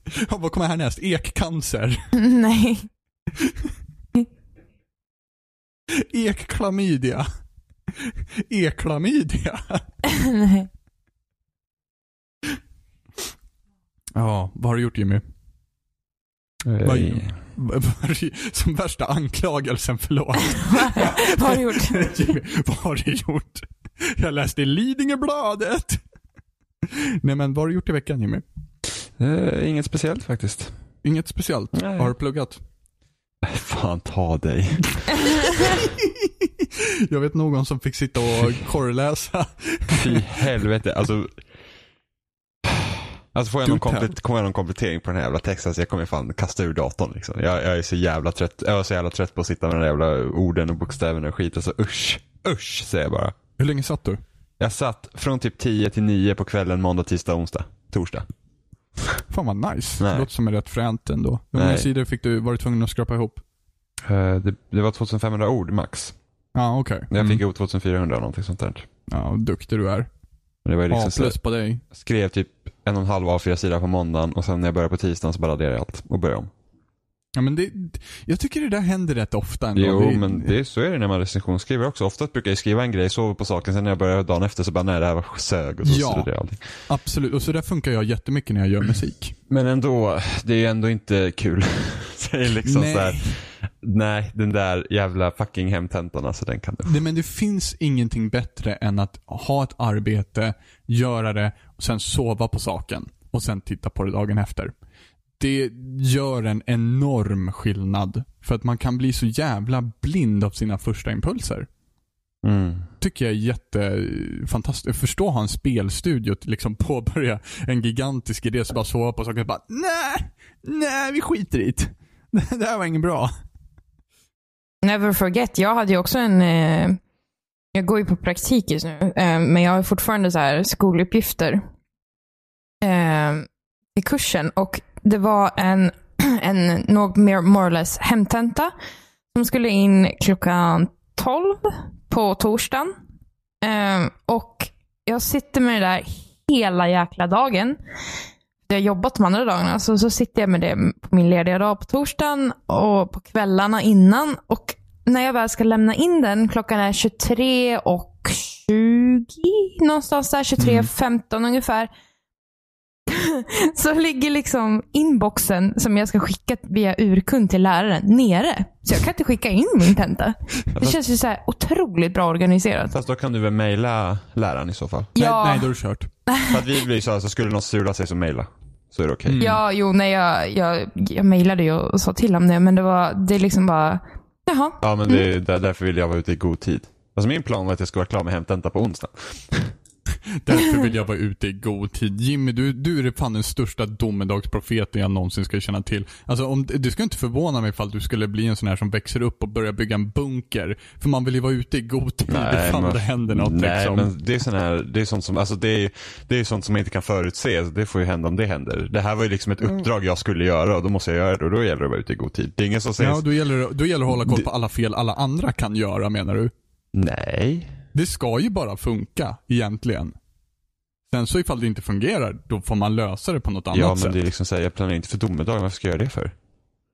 Ja, vad kommer härnäst? Ekcancer. Nej. Ekklamydia. Eklamydia. Nej. Ja, vad har du gjort Jimmy? Vad, Eh, vad, som värsta anklagelsen, förlåt. Vad har du gjort? Jimmy, vad har du gjort? Jag läste i Lidingöbladet. Nej men vad har du gjort i veckan Jimmy? eh, inget speciellt faktiskt. Inget speciellt? Nej. Har du pluggat? Fan ta dig. Jag vet någon som fick sitta och korrläsa. Fy helvete. Alltså, alltså får, jag någon komplet, får jag någon komplettering på den här jävla texten så jag kommer fan kasta ur datorn liksom. Jag, jag är så jävla trött. Jag är så jävla trött på att sitta med de där jävla orden och bokstäverna och skit. Alltså usch. Usch säger jag bara. Hur länge satt du? Jag satt från typ 10 till 9 på kvällen måndag, tisdag, onsdag, torsdag. Fan vad nice. Nej. Det låter som rätt fränt ändå. Hur många Nej. sidor fick du, var du tvungen att skrapa ihop? Eh, Det, det var 2500 ord max. Ja, okej. Jag Mm. fick ihop 2400 någonting sånt där. Ja, duktig du är. Men det var ju liksom så, plus på dig. skrev typ en och en halv A4-sida på måndagen och sen när jag började på tisdagen så bara raderade jag allt och började om. Ja, men det, jag tycker det där händer rätt ofta ändå. Jo, Det- men det, så är det när man recensionsskriver också. Ofta brukar jag skriva en grej, sova på saken, sen när jag börjar dagen efter så bara nej det här var sög och så Ja. ja. det allting. Absolut, och så där funkar jag jättemycket när jag gör musik. Men ändå, det är ju ändå inte kul. det är liksom Nej. så här, nej, den där jävla fucking hemtentan alltså, den kan du. Nej, men det finns ingenting bättre än att ha ett arbete, göra det och sen sova på saken. Och sen titta på det dagen efter. Det gör en enorm skillnad. För att man kan bli så jävla blind av sina första impulser. Mm. tycker jag är jättefantastiskt. Förstå ha en spelstudio att liksom påbörja en gigantisk idé så bara sova på saker och bara nej, nej vi skiter i det. Det här var inget bra. Never forget, jag hade ju också en... Eh, jag går ju på praktik just nu, eh, men jag har fortfarande så här skoluppgifter eh, i kursen. Och det var en, en något mer more or less hemtenta som skulle in klockan 12 på torsdagen. Eh, och jag sitter med det där hela jäkla dagen. Jag har jobbat de andra dagarna, så, så sitter jag med det på min lediga dag på torsdagen och på kvällarna innan. Och när jag väl ska lämna in den, klockan är 23 och 20, någonstans där, 23.15 ungefär. så ligger liksom inboxen som jag ska skicka via urkund till läraren nere. Så jag kan inte skicka in min tenta. Det känns ju så här otroligt bra organiserat. Fast då kan du väl mejla läraren i så fall? Ja. Nej, nej, då är det kört. För att vi blir så här, så skulle någon strula sig så mejla. Så är det okej. Mm. Ja, jo, nej, jag, jag, jag mejlade ju och sa till om det, men det var det är liksom bara, jaha. Ja, men det är där, därför vill jag vara ute i god tid. Alltså min plan var att jag skulle vara klar med hemtenta på onsdag. Därför vill jag vara ute i god tid. Jimmy, du, du är fan den största domedagsprofeten jag någonsin ska känna till. Alltså, om, det skulle inte förvåna mig ifall du skulle bli en sån här som växer upp och börjar bygga en bunker. För man vill ju vara ute i god tid ifall men- det händer något nej, liksom. men det är sån här, det är sånt som, alltså det är, det är sånt som man inte kan förutse. Så det får ju hända om det händer. Det här var ju liksom ett uppdrag jag skulle göra och då måste jag göra det och då gäller det att vara ute i god tid. Det är ingen som säger Ja, då gäller, det- då gäller det att hålla koll på alla fel alla andra kan göra menar du? nej. Det ska ju bara funka egentligen. Sen så ifall det inte fungerar, då får man lösa det på något annat Ja, men sätt. det är liksom såhär, jag planerar inte för domedagen, varför ska jag göra det för?